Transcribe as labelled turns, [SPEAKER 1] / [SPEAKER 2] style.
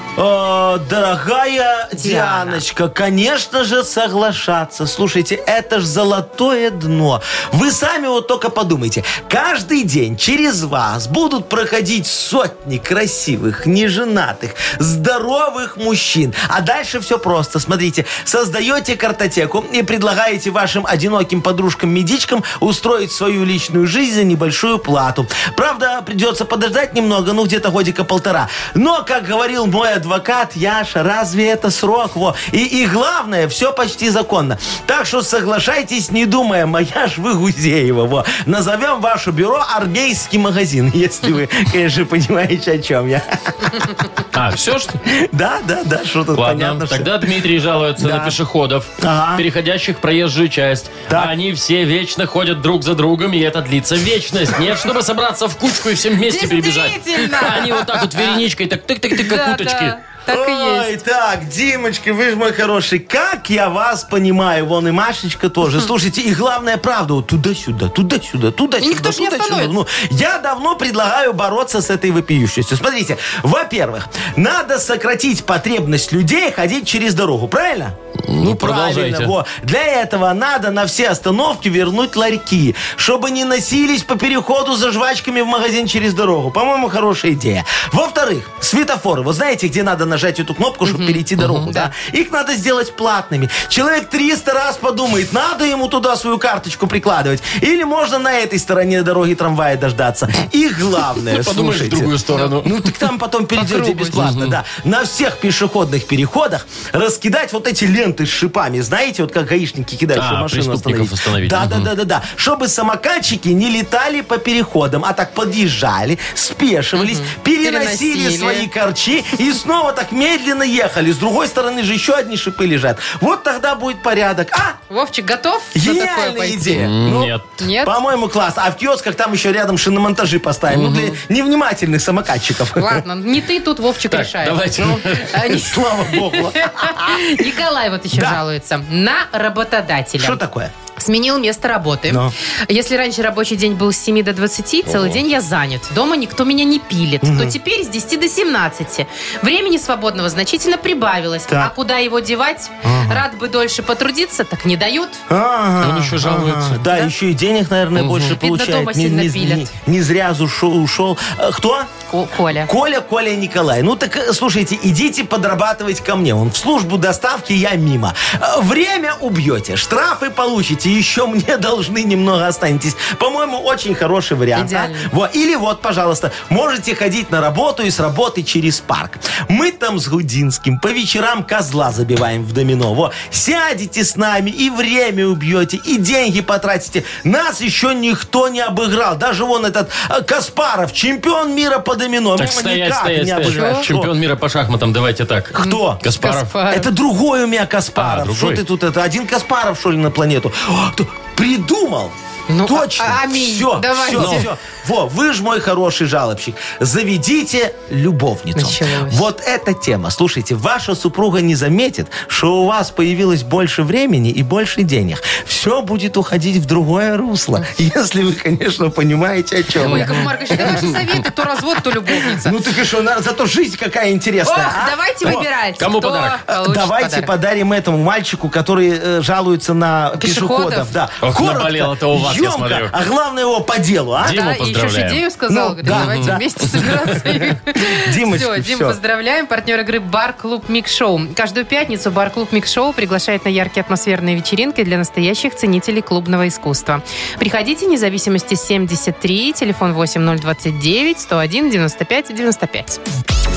[SPEAKER 1] Э, дорогая
[SPEAKER 2] Диана.
[SPEAKER 1] Дианочка, конечно же, соглашаться. Слушайте, это ж золотое дно. Вы сами вот только подумайте. Каждый день через вас будут проходить сотни красивых, неженатых, здоровых мужчин. А дальше все просто. Смотрите, создаете картотеку и предлагаете вашим одиноким подружкам-медичкам устроить свою личную жизнь за небольшую плату. Правда, придется подождать немного, ну где-то годика полтора. Но, как говорил мой адвокат, Яша, разве это срок? Во. И, и главное, все почти законно. Так что соглашайтесь, не думая, моя ж вы Гузеева. Во. Назовем ваше бюро армейский магазин, если вы, конечно, понимаете, о чем я.
[SPEAKER 3] А, все что? ли?
[SPEAKER 1] Да, да, да, что тут
[SPEAKER 3] Ладно,
[SPEAKER 1] понятно. что-
[SPEAKER 3] тогда Дмитрий жалуется
[SPEAKER 1] Да.
[SPEAKER 3] на пешеходов,
[SPEAKER 1] Ага.
[SPEAKER 3] переходящих в проезжую часть.
[SPEAKER 1] Так.
[SPEAKER 3] А Они все вечно ходят друг за другом, и это длится вечность. Нет, чтобы собраться в кучку и всем вместе перебежать.
[SPEAKER 2] Действительно!
[SPEAKER 3] А Они вот так вот вереничкой, так тык-тык-тык, как
[SPEAKER 2] Да,
[SPEAKER 3] уточки.
[SPEAKER 2] да, так и
[SPEAKER 1] Ой,
[SPEAKER 2] есть.
[SPEAKER 1] так, Димочка, вы же мой хороший, как я вас понимаю, вон и Машечка тоже. Слушайте, и главное, правда, вот туда-сюда, туда-сюда, туда-сюда.
[SPEAKER 2] никто ж не
[SPEAKER 1] туда-сюда.
[SPEAKER 2] остановится.
[SPEAKER 1] Ну, я давно предлагаю бороться с этой вопиющестью. Смотрите, во-первых, надо сократить потребность людей ходить через дорогу, правильно?
[SPEAKER 3] Ну,
[SPEAKER 1] Правильно,
[SPEAKER 3] продолжайте.
[SPEAKER 1] во. Для этого надо на все остановки вернуть ларьки, чтобы не носились по переходу за жвачками в магазин через дорогу. По-моему, хорошая идея. Во-вторых, светофоры. Вот знаете, где надо нажать эту кнопку, чтобы перейти дорогу, да? Их надо сделать платными. Человек 300 раз подумает, надо ему туда свою карточку прикладывать. Или можно на этой стороне дороги трамвая дождаться. И главное,
[SPEAKER 3] Подумаешь, в
[SPEAKER 1] слушайте.
[SPEAKER 3] другую сторону.
[SPEAKER 1] Ну, так там потом перейдете бесплатно, да. На всех пешеходных переходах раскидать вот эти ленты с шипами. Знаете, вот как гаишники кидают,
[SPEAKER 3] А,
[SPEAKER 1] чтобы машину
[SPEAKER 3] преступников остановить.
[SPEAKER 1] остановить. Да, да,
[SPEAKER 3] Мгм.
[SPEAKER 1] да, да, да. Чтобы самокатчики не летали по переходам, а так подъезжали, спешивались, переносили,
[SPEAKER 2] Переносили.
[SPEAKER 1] свои корчи и снова так медленно ехали. С другой стороны же еще одни шипы лежат. Вот тогда будет порядок. А,
[SPEAKER 2] Вовчик, готов на такое
[SPEAKER 1] Гениальная
[SPEAKER 2] пойти?
[SPEAKER 1] идея. Ну,
[SPEAKER 3] Нет.
[SPEAKER 2] Нет?
[SPEAKER 1] По-моему, класс. А в киосках там еще рядом шиномонтажи поставим. Ну, для невнимательных самокатчиков.
[SPEAKER 2] Ладно, не ты тут, Вовчик,
[SPEAKER 3] Так,
[SPEAKER 2] решаешь.
[SPEAKER 3] давайте.
[SPEAKER 2] А, не-
[SPEAKER 1] Слава богу.
[SPEAKER 2] Николай вот еще
[SPEAKER 1] Да.
[SPEAKER 2] жалуется на работодателя.
[SPEAKER 1] Что такое?
[SPEAKER 2] Сменил место работы.
[SPEAKER 1] Ну.
[SPEAKER 2] Если раньше рабочий день был с 7 до 20, целый день я занят. Дома никто меня не пилит. То теперь с 10 до 17. Времени свободного значительно прибавилось.
[SPEAKER 1] Так.
[SPEAKER 2] А куда его девать? Рад бы дольше потрудиться, так не дают.
[SPEAKER 1] Он
[SPEAKER 3] еще жалуется.
[SPEAKER 1] Да, еще и денег, наверное, больше
[SPEAKER 2] Видно,
[SPEAKER 1] получает.
[SPEAKER 2] дома
[SPEAKER 1] Не-
[SPEAKER 2] сильно
[SPEAKER 1] не-
[SPEAKER 2] пилят.
[SPEAKER 1] не- Не зря ушел. ушел. Э, Кто?
[SPEAKER 2] Ко- Коля.
[SPEAKER 1] Коля, Коля и Николай. Ну так, э, слушайте, идите подрабатывать ко мне. Он в службу доставки, я мимо. Э, Время убьете, штрафы получите, еще мне должны немного останетесь. По-моему, очень хороший вариант. а?
[SPEAKER 2] Идеально.
[SPEAKER 1] Во, или вот, пожалуйста, можете ходить на работу и с работы через парк. Мы там с Гудинским по вечерам козла забиваем в домино. Во, сядете с нами и время убьете, и деньги потратите. Нас еще никто не обыграл. Даже вон этот э, Каспаров, чемпион мира по домино.
[SPEAKER 3] Так,
[SPEAKER 1] Мимо
[SPEAKER 3] стоять,
[SPEAKER 1] ну, никак
[SPEAKER 3] стоять,
[SPEAKER 1] не
[SPEAKER 3] стоять.
[SPEAKER 1] обыграешь.
[SPEAKER 3] Чемпион мира по шахматам, давайте так.
[SPEAKER 1] Кто?
[SPEAKER 3] Каспаров.
[SPEAKER 2] Каспаров.
[SPEAKER 1] Это другой у меня
[SPEAKER 3] А,
[SPEAKER 1] Каспаров.
[SPEAKER 3] другой.
[SPEAKER 1] Что ты тут? Это один Каспаров, что ли, на планету? О, кто? Придумал!
[SPEAKER 2] Ну,
[SPEAKER 1] Точно.
[SPEAKER 2] а- аминь.
[SPEAKER 1] Все,
[SPEAKER 2] Давайте.
[SPEAKER 1] все, все. Во, вы же мой хороший жалобщик. Заведите любовницу.
[SPEAKER 2] Началось.
[SPEAKER 1] Вот эта тема. Слушайте, ваша супруга не заметит, что у вас появилось больше времени и больше денег. Все будет уходить в другое русло. Если вы, конечно, понимаете, о чем
[SPEAKER 2] Ой,
[SPEAKER 1] я.
[SPEAKER 2] Яков Маркович, это ваши советы, то развод, то любовница.
[SPEAKER 1] Ну так и что, на- зато жизнь какая
[SPEAKER 2] Ох,
[SPEAKER 1] интересная. а?
[SPEAKER 2] давайте
[SPEAKER 1] О,
[SPEAKER 2] выбирать.
[SPEAKER 3] Кому
[SPEAKER 2] кто
[SPEAKER 3] подарок?
[SPEAKER 2] получит
[SPEAKER 1] Давайте
[SPEAKER 2] А, подарок.
[SPEAKER 1] подарим этому мальчику, который э, жалуется на
[SPEAKER 2] Пешеходов?
[SPEAKER 1] пешеходов. да.
[SPEAKER 3] Ох, наболело-то у вас, я
[SPEAKER 1] ёмко,
[SPEAKER 3] смотрю.
[SPEAKER 1] а главное его по делу, а?
[SPEAKER 3] Ди- Диму
[SPEAKER 2] да, и еще
[SPEAKER 3] поздравляем.
[SPEAKER 2] же идею сказал,
[SPEAKER 1] Ну,
[SPEAKER 2] говорит,
[SPEAKER 1] да,
[SPEAKER 2] давайте
[SPEAKER 1] да.
[SPEAKER 2] вместе собираться.
[SPEAKER 1] Димочка,
[SPEAKER 2] все, Дим,
[SPEAKER 1] всё.
[SPEAKER 2] поздравляем. Партнер игры «Бар-клуб Микшоу». Каждую пятницу «Бар-клуб Микшоу» приглашает на яркие атмосферные вечеринки для настоящих ценителей клубного искусства. Приходите, независимости 73, телефон 8029 101 95 95.